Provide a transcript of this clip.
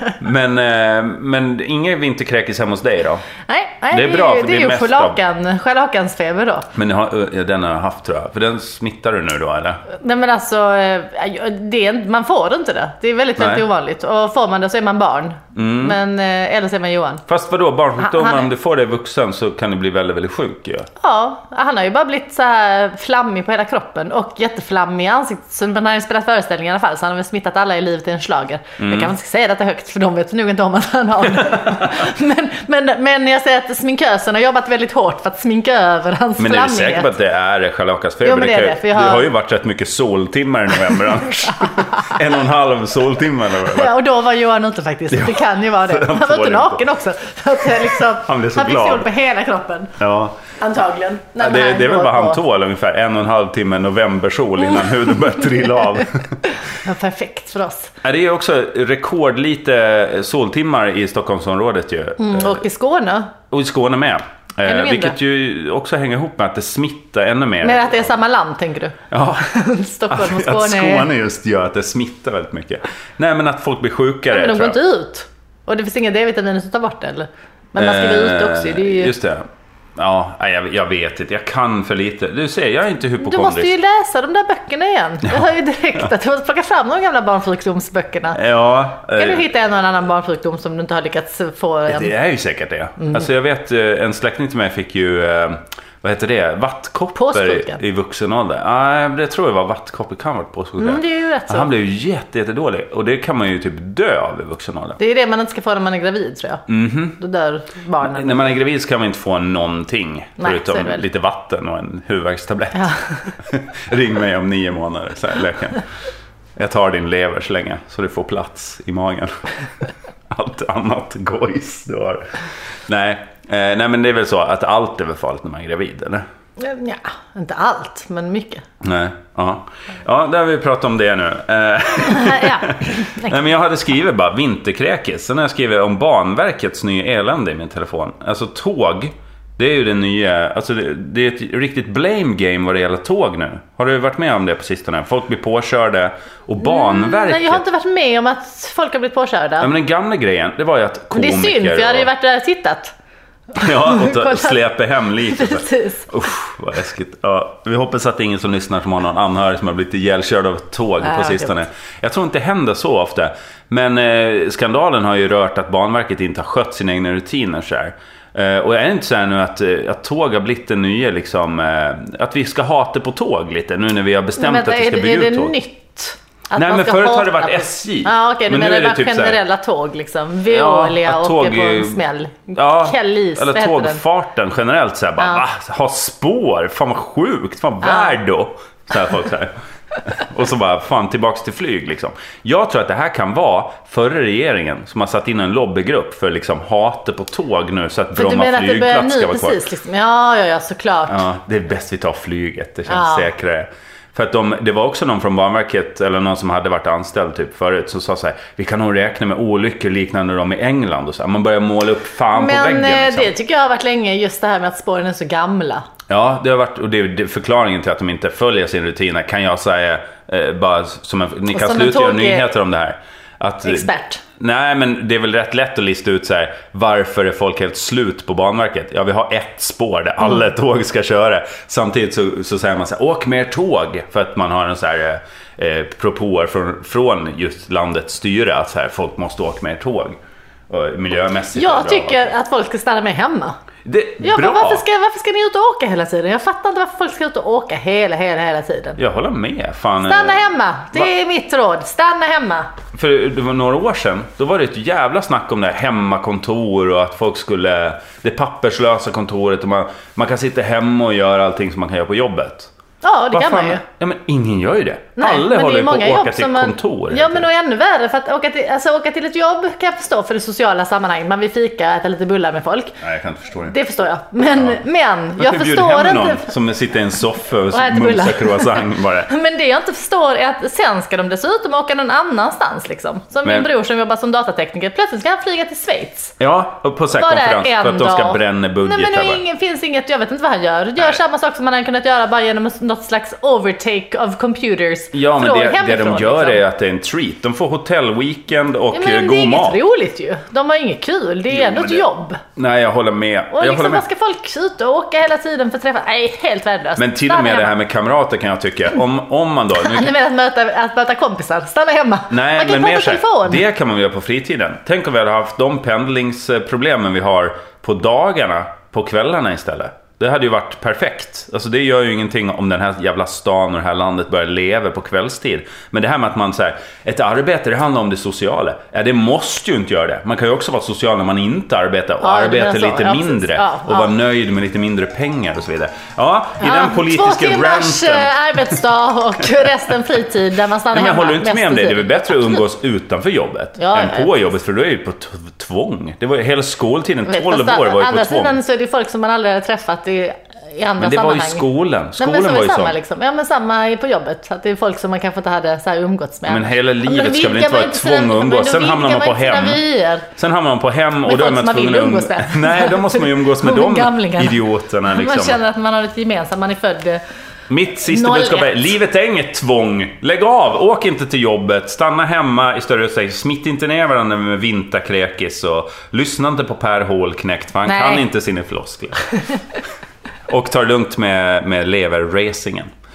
men, eh, men inga vinterkräkis hemma hos dig då? Nej, nej, Det är bra, ju- för det det är är ju mest scharlakansfeber feber då. Men den har, ja, den har jag haft tror jag. För den smittar du nu då eller? Nej men alltså, eh, det är, inte- man får inte det. Det är väldigt, väldigt Nej. Mm. ovanligt. Och får man det så är man barn. Men, eh, eller så är man Johan. Fast vadå, barnsjukdomar, Han- han- om du får det vuxen så kan du bli väldigt, väldigt sjuk ju. Ja, han har ju bara blivit så här flammig på hela kroppen och jätteflammig i ansiktet. Så men han har ju spelat föreställningar i alla fall så han har väl smittat alla i livet i en schlager. Mm. Jag kanske inte ska säga detta högt för de vet nog inte om att han har det. men, men, men jag säger att sminkösen har jobbat väldigt hårt för att sminka över hans Men är du flammighet. säker på att det är scharlakasfeber? Jo, men det är kan ju- det, för jag Du har- har ju varit rätt mycket soltimmar i november annars. en och en halv soltimme eller vad det var. Ja, och då var Johan ute faktiskt. Det kan ju vara så det. han Han får var ute det naken också. Så att det liksom, Han blev så han fick glad. sol på hela kroppen. Ja. Antagligen. Nej, men det, det är väl går vad han på- tål ungefär. En och en halv timme novembersol innan huden börjar trilla av. Ja, perfekt för oss. Ja, det är ju också rekordlite soltimmar i Stockholmsområdet ju. Mm, och i Skåne. Och i Skåne med. Eh, mindre. vilket ju också hänger ihop med att det smittar ännu mer. Men att det är samma land tänker du? Ja. Stockholm och Att- Att Skåne. är- Skåne just gör att det smittar väldigt mycket. Nej men att folk blir sjukare. Men de går tror inte jag. ut. Och det finns inga D-vitaminer som tar bort det eller? Men man ska ju ut också. Det är ju... Eh, Just det. Ja, nej, jag, jag vet inte. Jag kan för lite. Du ser, jag är inte Du hypokondrisk. måste ju läsa de där böckerna igen. Jag hör ju direkt att du måste plocka fram de gamla barnsjukdomsböckerna. Ja, Kan du eh, hitta en och annan barnsjukdom som du inte har lyckats få än? det är ju säkert det. Mm. Alltså jag vet, eh, en släkting till mig fick ju, eh, vad heter det, vattkoppor i, Påssjuka. i vuxen ålder. Nej, det tror jag var vattkoppor. Kan ha varit påssjuka. Mm, det är ju rätt så. Han blev ju jätte, jättedålig. Och det kan man ju typ dö av i vuxen ålder. Det är det man inte ska få när man är gravid tror jag. Mhm. Då dör barnen. När man är gravid så kan man inte få någonting Nej, så är förutom det väl. lite vatten och en huvudvärkstablett. Ja. Ring mig om nio månader, så här, läkaren. Jag tar din lever så länge så du får plats i magen. Allt annat gojs du har. Nej, eh, nej men det är väl så att allt är väl farligt när man är gravid eller? Nja, inte allt, men mycket. Nej, ja. Ja, där har vi pratat om det nu. Eh, ja. Nej, men jag hade skrivit bara vinterkräkis. Sen har jag skrivit om Banverkets nya elände i min telefon. Alltså tåg, det är ju det nya. Alltså det, det är ett riktigt blame game vad det gäller tåg nu. Har du varit med om det på sistone? Folk blir påkörda och Banverket. Mm, Nej, jag har inte varit med om att folk har blivit påkörda. Ja, men den gamla grejen, det var ju att det är komiker synd, för jag hade ju varit där och tittat. och, ja, och, ta- Kolla. och släpa hem lite. Precis. Usch, vad läskigt. Ja, vi hoppas att det är ingen som lyssnar som har någon anhörig som har blivit ihjälkörd av ett tåg Nej, på det är sistone. Jag tror inte det händer så ofta. Men eh, skandalen har ju rört att Banverket inte har skött sina egna rutiner. Så här. Eh, och är det inte så här nu att, eh, att tåg har blivit det nya, liksom, eh, att vi ska hata på tåg lite nu när vi har bestämt Men vänta, att vi är, ska det- bygga är ut det tåg? nytt? Att Nej, man men ska förut har det hata varit på- SJ. Ja, okej, du Men nu menar är det bara typ så här- generella tåg liksom. Veolia att åker på är- en smäll. Ja, Kellis, vad eller heter den? tågfarten generellt. Så här, bara, Ja. Va? Ha spår? Fan vad sjukt. Fan värd då. Så här, folk, så här. Och så bara, fan tillbaks till flyg liksom. Jag tror att det här kan vara förra regeringen som har satt in en lobbygrupp för liksom hatet på tåg nu så att För du Bromma menar att det börjar flygplats nu ska vara kvar. precis? Liksom. Ja, ja, ja, såklart. Ja, det är bäst vi tar flyget. Det känns Ja. säkrare. För att de, det var också någon från Banverket, eller någon som hade varit anställd typ förut, som sa så här, vi kan nog räkna med olyckor liknande de i England och så här. Man börjar måla upp fan på Men väggen. eh, liksom. det tycker jag har varit länge, just det här med att spåren är så gamla. Ja, det har varit, och det är det- förklaringen till att de inte följer sin rutin. Kan jag säga, eh, bara som en, ni kan som en sluta göra tåg- nyheter om det här. Att, Expert. Nej, men det är väl rätt lätt att lista ut så här, varför är folk helt slut på Banverket? Ja, vi har ett spår där alla Mm. tåg ska köra. Samtidigt så, så säger man så här, åk mer tåg. För att man har en så här eh, eh, propåer från, från just landets styre att så här, folk måste åka mer tåg. Och Miljömässigt är det Jag bra. tycker att folk ska stanna mer hemma. det, Ja, bra. men varför, ska, varför ska ni ut och åka hela tiden? Jag fattar inte varför folk ska ut och åka hela, hela, hela tiden. Jag håller med. Fan, Stanna eh, hemma, va- det är mitt råd. Stanna hemma. För det var några år sedan, då var det ett jävla snack om det här hemmakontor och att folk skulle... Det papperslösa kontoret och man, man kan sitta hemma och göra allting som man kan göra på jobbet. Ja, det Vad kan fan- man ju. Ja men ingen gör ju det. Nej, Alla men det är håller ju på många att åka jobb till som kontor. Ja men och ännu värre för att åka till, alltså, åka till ett jobb kan jag förstå för det sociala sammanhanget. Man vill fika, äta lite bullar med folk. Nej jag kan inte förstå det. Det förstår jag. Men, Ja. men Man jag kan bjuda förstår hem inte. någon som sitter i en soffa och, Och äter mumsar bullar. croissant bara. Men det jag inte förstår är att sen ska de dessutom åka någon annanstans liksom. Som Men- min bror som jobbar som datatekniker. Plötsligt ska han flyga till Schweiz. Ja, och på så här Bara konferens för att en de ska dag. bränna Nej men budgetar det bara. är ingen, finns inget, jag vet inte vad han gör. Gör Nej. samma sak som han hade kunnat göra bara genom något slags overtake of computers. Ja men från det, det de hemifrån, gör liksom. är att det är en treat. De får hotellweekend och Ja, eh, men det är god inget mat. roligt ju. De har inget kul. Det är Jo, ändå men ett det- jobb. Nej jag håller med. Och jag håller liksom, med. vad ska folk ut och åka hela tiden för att träffa? Nej, helt värdelöst. Men till och Stanna med det hemma. här med kamrater kan jag tycka. Om, om man då... Nu, Du menar att möta, att möta kompisar? Stanna hemma. nej, man men kan prata mer i så här, telefon. Det kan man göra på fritiden. Tänk om vi hade haft de pendlingsproblemen vi har på dagarna, på kvällarna istället. Det hade ju varit perfekt. Alltså det gör ju ingenting om den här jävla stan och det här landet börjar leva på kvällstid. Men det här med att man säger, ett arbete det handlar om det sociala. Ja, det måste ju inte göra det. Man kan ju också vara social när man inte arbetar och Ja, du menar arbeta så. lite Ja, precis. mindre. Ja, och ja. vara nöjd med lite mindre pengar och så vidare. Ja, i den Två politiska timmars ranten. eh, arbetsdag och resten fritid där man stannar Nej, men jag hemma. håller du inte med mest om det? Det är väl tid. bättre att umgås utanför jobbet Ja, än ja, på jobbet, för då är ju på t- tvång. Det var ju hela skoltiden, Vet, 12 fast år var å ju på andra tvång. sidan så är det ju folk som man aldrig har träffat i, i andra Men det var ju sammanhang. skolan. Nej, Skolan men så var ju samma, sån. liksom. Ja men samma i- på jobbet. Så att det är folk som man kanske inte hade så här umgåtts med. Men hela Ja, livet ska vidgar väl inte man vara ett sina- tvång att men umgås. då Sen hamnar vidgar man på inte hem. sina vyer. Sen hamnar man på hem och Med då är folk man som man tvungen vill att umgås umgås med. Nej, då måste man ju umgås med Och med de gamlingarna. idioterna. Liksom. Man känner att man har ett gemensamt, man är född... eh, Mitt sista 01. budskap är, livet är inget tvång. Lägg av, åk inte till jobbet, stanna hemma i större utsträckning. Smitt inte ner varandra med vinterkräkis och lyssna inte på Per Hålknekt för han Nej. kan inte sina floskler. och ta det lugnt med, med leverracingen.